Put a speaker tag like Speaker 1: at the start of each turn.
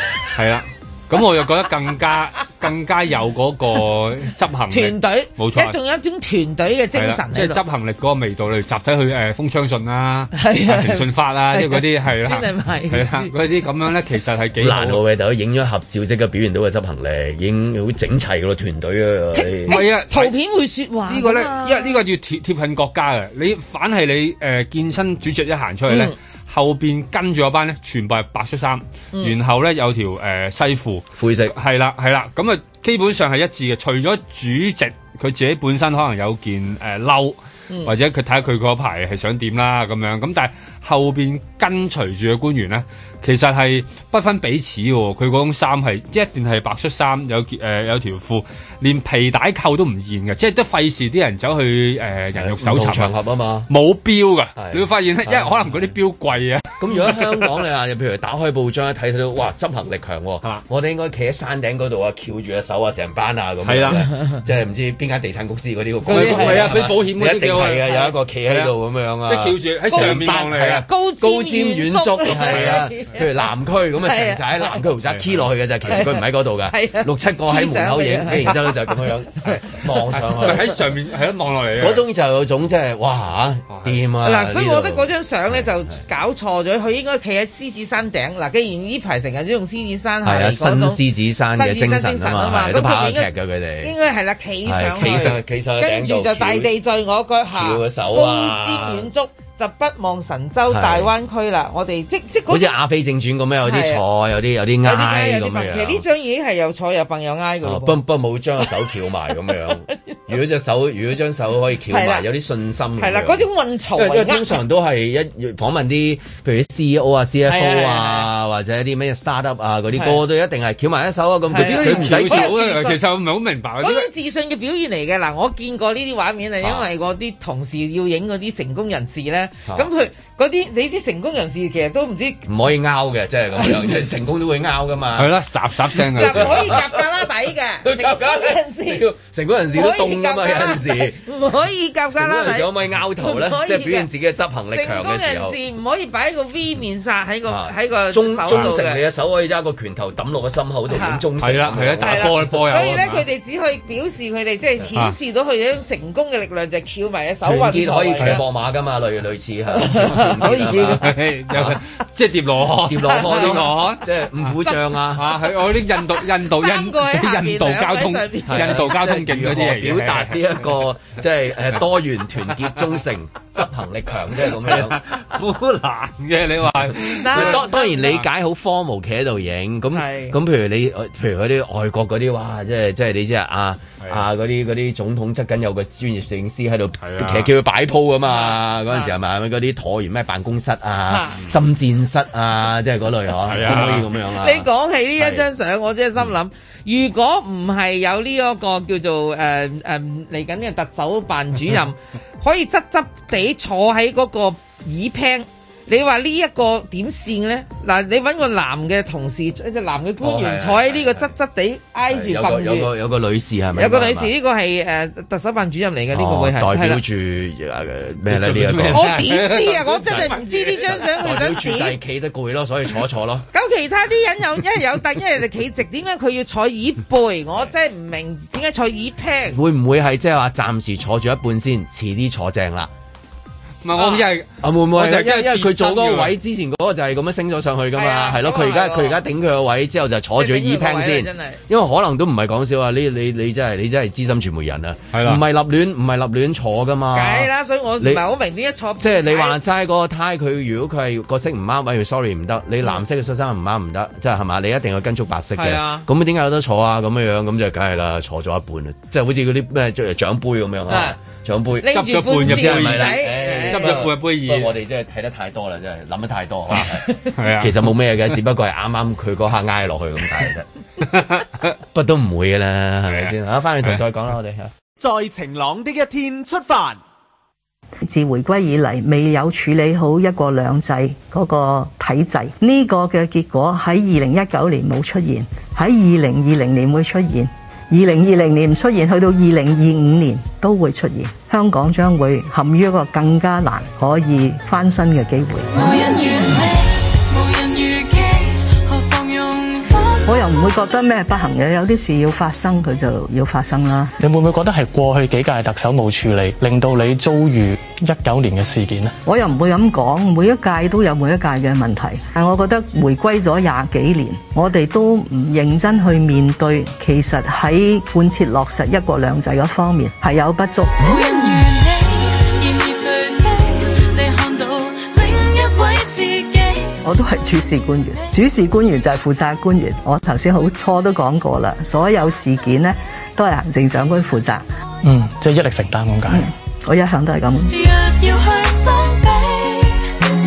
Speaker 1: 係啦。咁我又覺得更加更加有嗰個執行力
Speaker 2: 團。隊，
Speaker 1: 嗯冇錯
Speaker 2: 一仲有一種團隊嘅精
Speaker 1: 係啦
Speaker 2: 神
Speaker 1: 即係
Speaker 2: 喺度
Speaker 1: 執，行力嗰個味道，例如集體去誒封槍信啦、
Speaker 2: 係啊
Speaker 1: 陳信發啦，即係嗰啲係啦，
Speaker 2: 專係賣
Speaker 1: 係啦，嗰啲咁樣咧，其實係幾
Speaker 3: 好
Speaker 1: 好
Speaker 3: 難啊喎，喂，大佬影咗合照即刻表現到嘅執行力，已經好整齊嘅咯，團 隊啊，
Speaker 1: 唔係啊
Speaker 2: 圖片會説話
Speaker 1: 呢個咧
Speaker 2: 㗎嘛，
Speaker 1: 因為呢個要貼貼近國家嘅，你反係你誒、呃、健身主席一行出去咧，
Speaker 2: 嗯
Speaker 1: 後邊跟住嗰班咧全部係白恤衫，然後咧有條誒、呃西褲，
Speaker 3: 灰色。
Speaker 1: 係啦係啦，咁啊基本上係一致嘅，除咗主席佢自己本身可能有件誒褸。或者佢睇下佢嗰排係想點啦咁樣，咁但係後邊跟隨住嘅官員咧，其實係不分彼此嘅喎。佢嗰種衫係即係一定係白恤衫，有件誒、呃有條褲，連皮帶扣都唔現嘅，即係都費事啲人走去誒、呃人肉搜
Speaker 3: 唔同場
Speaker 1: 尋啊。
Speaker 3: 合啊嘛，
Speaker 1: 冇標噶
Speaker 3: 係，
Speaker 1: 你會發現咧，因為可能嗰啲標貴啊，
Speaker 3: 咁如果香港你話， 譬如打開報章一睇睇到，哇，執行力強
Speaker 1: 係
Speaker 3: 喎
Speaker 1: 嘛！
Speaker 3: 我哋應該企喺山頂嗰度啊，翹住隻手啊，成班啊咁樣嘅。
Speaker 1: 係啦
Speaker 3: 即係唔知邊間地產公司嗰啲 個
Speaker 1: 係啊
Speaker 3: 嗰啲
Speaker 1: 俾保險嗰啲
Speaker 3: 你一定睇嘅，有一個企喺度咁樣啊，
Speaker 1: 即係翹住喺上面望你啊
Speaker 3: 係啊，
Speaker 2: 高
Speaker 3: 高瞻
Speaker 2: 瞻
Speaker 3: 遠
Speaker 2: 遠
Speaker 3: 矚
Speaker 2: 矚
Speaker 3: 係啊，
Speaker 2: 係啊
Speaker 3: 譬如南區咁啊，
Speaker 2: 係
Speaker 3: 成
Speaker 2: 啊
Speaker 3: 仔喺南區豪宅 key 落去嘅啫，其實佢唔喺嗰度
Speaker 2: 係
Speaker 3: 嘅
Speaker 2: 啊，
Speaker 3: 六七個喺門口影，跟
Speaker 2: key
Speaker 3: 住然
Speaker 2: 啊
Speaker 3: 之後咧就咁樣望上
Speaker 1: 佢喺
Speaker 3: 去，
Speaker 1: 上面 係咯望落嚟啊嘅
Speaker 3: 嗰種就有種即係哇
Speaker 1: 哦
Speaker 3: 嚇掂啊！
Speaker 2: 嗱，所以我覺得嗰
Speaker 3: 呢
Speaker 2: 張相咧就搞錯咗，佢應該企喺獅子山頂。嗱，既然呢排成日都用獅子山
Speaker 3: 度
Speaker 2: 下
Speaker 3: 係
Speaker 2: 嗯嚟
Speaker 3: 啊，
Speaker 2: 嗰
Speaker 3: 新
Speaker 2: 種
Speaker 3: 獅子山嘅精神啊嘛，係都拍咗劇嘅佢
Speaker 2: 應
Speaker 3: 哋，
Speaker 2: 該係啦，企上
Speaker 3: 係企上企上去呃頂
Speaker 2: 跟
Speaker 3: 度
Speaker 2: 住就大地在我腳下，
Speaker 3: 翹
Speaker 2: 高
Speaker 3: 個手啊
Speaker 2: 瞻遠矚，就不忘神州
Speaker 3: 係
Speaker 2: 大灣區啦。我哋即即
Speaker 3: 好
Speaker 2: 嗰
Speaker 3: 似阿飛正傳咁樣，有啲
Speaker 2: 係啊
Speaker 3: 坐，有啲有啲
Speaker 2: 有啲挨
Speaker 3: 挨
Speaker 2: 有
Speaker 3: 咁樣
Speaker 2: 啲掹，其實呢張已經係又坐又蹦又挨嘅
Speaker 3: 哦
Speaker 2: 咯
Speaker 3: 不
Speaker 2: 噃。
Speaker 3: 不冇將個手翹埋咁 樣。如果隻手，如果張手可以翹
Speaker 2: 係
Speaker 3: 埋，
Speaker 2: 啦
Speaker 3: 有啲信心咁樣。
Speaker 2: 係啦，嗰種運籌
Speaker 3: 嗯
Speaker 2: 呃
Speaker 3: 因為因為
Speaker 2: 帷
Speaker 3: 通
Speaker 2: 幄。
Speaker 3: 常都係一訪問啲，譬如 CEO 啊、
Speaker 2: 係
Speaker 3: CFO
Speaker 2: 係
Speaker 3: 啊，或者啲咩 startup 啊嗰啲，
Speaker 2: 係
Speaker 3: 個個都一定係翹埋一手啊咁。佢
Speaker 2: 係啊
Speaker 3: 佢唔使
Speaker 1: 翹
Speaker 3: 翹
Speaker 2: 翹
Speaker 1: 住
Speaker 2: 嗰個自信
Speaker 1: 其實我唔係好明白
Speaker 2: 嗰種自信嘅表現嚟嘅嗱，我見過呢啲畫面係
Speaker 3: 啊
Speaker 2: 因為我啲同事要影嗰啲成功人士咧，
Speaker 3: 啊嗯
Speaker 2: 咁佢嗰啲你知成功人士其實都唔知
Speaker 3: 唔可以拗嘅，即係咁樣， 即係成功都會拗噶嘛
Speaker 1: 係。啦，霎霎 聲
Speaker 2: 嗱唔
Speaker 1: 嘅。
Speaker 2: 可以夾架拉 底嘅，成功人士
Speaker 3: 成功人士
Speaker 2: 唔
Speaker 3: 都
Speaker 2: 可以
Speaker 3: 凍
Speaker 2: 夾
Speaker 3: 噶嘛，有
Speaker 2: 架拉
Speaker 3: 陣時
Speaker 2: 底。，唔可以夾架
Speaker 3: 成功
Speaker 2: 拉
Speaker 3: 人士可唔
Speaker 2: 底。
Speaker 3: 可以拗頭咧
Speaker 2: 唔？啊可以
Speaker 3: 即係表現
Speaker 2: 嘅
Speaker 3: 自己嘅執行力
Speaker 2: 成
Speaker 3: 強
Speaker 2: 功
Speaker 3: 嘅時
Speaker 2: 人
Speaker 3: 候。
Speaker 2: 士唔可以擺個 V 面煞喺個
Speaker 3: 啊
Speaker 2: 喺個手
Speaker 3: 忠
Speaker 2: 度
Speaker 3: 忠誠，你
Speaker 2: 嘅啊
Speaker 3: 嘅。手可以揸個拳頭抌落個心口度，咁忠誠。
Speaker 1: 係啦係啦打
Speaker 2: 係啦
Speaker 1: 波咧波友啊
Speaker 2: 所以咧
Speaker 1: 嘛
Speaker 2: 佢哋只可以表示佢哋即係顯示到佢哋一種成功嘅力量，就係翹埋隻手運
Speaker 3: 團
Speaker 2: 籌
Speaker 3: 結可以
Speaker 2: 帷
Speaker 3: 騎
Speaker 2: 幄。
Speaker 3: 博馬噶嘛，類 類似係。
Speaker 2: 可以 嘅
Speaker 3: 係嘛
Speaker 1: 有即係疊羅漢，
Speaker 3: 疊羅 漢
Speaker 1: 疊羅漢
Speaker 3: 即係五虎將 啊。
Speaker 1: 啊！係我啲印度、印度、
Speaker 2: 三個喺下
Speaker 1: 印
Speaker 2: 面
Speaker 1: 印度交通、
Speaker 2: 兩個喺上面
Speaker 1: 印度交通勁嗰啲嚟嘅
Speaker 3: 即係如何表達呢一個即 係誒多元團結忠誠執行力強，即係啊咁 樣。
Speaker 1: 好難嘅。你話
Speaker 3: 當當然理解好科無企喺度影咁
Speaker 2: 啊係
Speaker 3: 咁，譬如你呃譬如嗰啲外國嗰啲哇，即係即係你知啊啊啊嗰啲嗰啲總統側緊有個專業攝影師喺度，
Speaker 1: 係啊
Speaker 3: 其實叫佢擺鋪啊嘛，嗰陣時係咪嗰啲橢圓咩辦公室啊
Speaker 2: 啊、
Speaker 3: 深戰室啊，即係嗰類呵，
Speaker 1: 係啊
Speaker 3: 可唔可以咁樣啊？嗯
Speaker 2: 你講起呢一張相，我真係心諗，如果唔係有呢一個叫做呃誒誒嗯嚟緊嘅特首辦主 任，可以側側地坐喺嗰個椅柄。你話呢一個點線咧？嗱，你揾個男嘅同事，即係男嘅官員
Speaker 3: 哦係
Speaker 2: 坐喺呢個側側地挨住
Speaker 3: 有個
Speaker 2: 揼
Speaker 3: 有
Speaker 2: 住，
Speaker 3: 個有個女士係咪？
Speaker 2: 有個女士呢個係誒特首辦主任嚟嘅，呢個會係
Speaker 3: 哦代
Speaker 2: 係
Speaker 3: 表
Speaker 2: 啦。
Speaker 3: 住呃咩咧？呢一個
Speaker 1: 咩
Speaker 2: 我點知啊？我真係唔知呢張相佢
Speaker 3: 代表
Speaker 2: 想
Speaker 3: 住
Speaker 2: 點
Speaker 3: 就。係企得攰咯，所以坐一坐咯。
Speaker 2: 咁其他啲人有一係有凳，一係就企直，點解佢要坐椅背？我真係唔明點解坐椅平。
Speaker 3: 會唔會係即係話暫時坐住一半先，遲啲坐正啦？
Speaker 1: 唔係我因為
Speaker 3: 啊，會唔會
Speaker 1: 我就
Speaker 3: 係
Speaker 1: 係
Speaker 3: 因為因為佢做嗰個
Speaker 1: 變身
Speaker 3: 位之前嗰個就係咁樣升咗上去噶
Speaker 2: 係
Speaker 3: 嘛？
Speaker 2: 啊
Speaker 3: 係咯，
Speaker 2: 咁
Speaker 3: 佢
Speaker 2: 啊
Speaker 3: 而家
Speaker 2: 係喎
Speaker 3: 佢而家頂佢個位之後就坐住個耳聽
Speaker 2: 你頂佢個位啊啦真係
Speaker 3: E 先，因為可能都唔係講笑啊！呢你你真係你真係資深傳媒人啊，
Speaker 1: 係啦
Speaker 3: 唔係立亂唔係立亂坐噶嘛？
Speaker 2: 梗係啦，所以我唔
Speaker 3: 你
Speaker 2: 係好明點解坐。
Speaker 3: 啊即係你話齋嗰個呔，佢如果佢係個色唔啱，哎，sorry 唔得，你藍色嘅恤衫唔啱唔得，即係係嘛？你一定要跟足白色
Speaker 1: 係
Speaker 3: 嘅
Speaker 1: 啊。
Speaker 3: 咁點解有得坐啊？咁樣樣咁就梗係啦，坐咗一半啦，即係好似嗰啲咩獎獎杯咁樣啊
Speaker 2: 啊，
Speaker 3: 獎杯。
Speaker 2: 拎住半
Speaker 1: 執咗
Speaker 2: 隻
Speaker 1: 半
Speaker 2: 耳
Speaker 1: 嘅
Speaker 2: 仔，
Speaker 1: 執咗半杯
Speaker 3: 不過我
Speaker 1: 二，
Speaker 3: 哋真係睇得太多啦，真係諗得太多。可能係
Speaker 1: 係啊，
Speaker 3: 其實冇咩嘅，只不過係啱啱佢嗰下挨落去咁解啫。不過都唔會嘅啦，係咪先？啊，翻去同再講啦，我哋。
Speaker 4: 在晴朗的一天出發。
Speaker 5: 自回歸以嚟未有處理好一國兩制嗰個體制，呢、個嘅結果喺二零一九年冇出現，喺二零二零年會出現，二零二零年唔出現，去到二零二五年都會出現，香港將會陷於一個更加難可以翻身嘅機會。
Speaker 6: 無人完美，無人預期，何妨用心。
Speaker 5: 我又唔會覺得咩不幸嘅，有啲事要發生佢就要發生啦。
Speaker 7: 你會唔會覺得係過去幾屆特首冇處理，令到你遭遇一九年嘅事件呢？
Speaker 5: 我又唔會咁講，每一屆都有每一屆嘅問題。但我覺得回歸咗廿幾年，我哋都唔認真去面對，其實喺貫徹落實一國兩制嗰方面係有不足。
Speaker 6: 無人如你，然而除非你看到另一位自己。
Speaker 5: 我都係主事官員，主事官員就係負責官員。我頭先好初都講過啦，所有事件呢都係行政長官負責。
Speaker 7: 嗯，即係一力承擔咁解。
Speaker 5: 我一向都係咁。
Speaker 6: 若要去相比，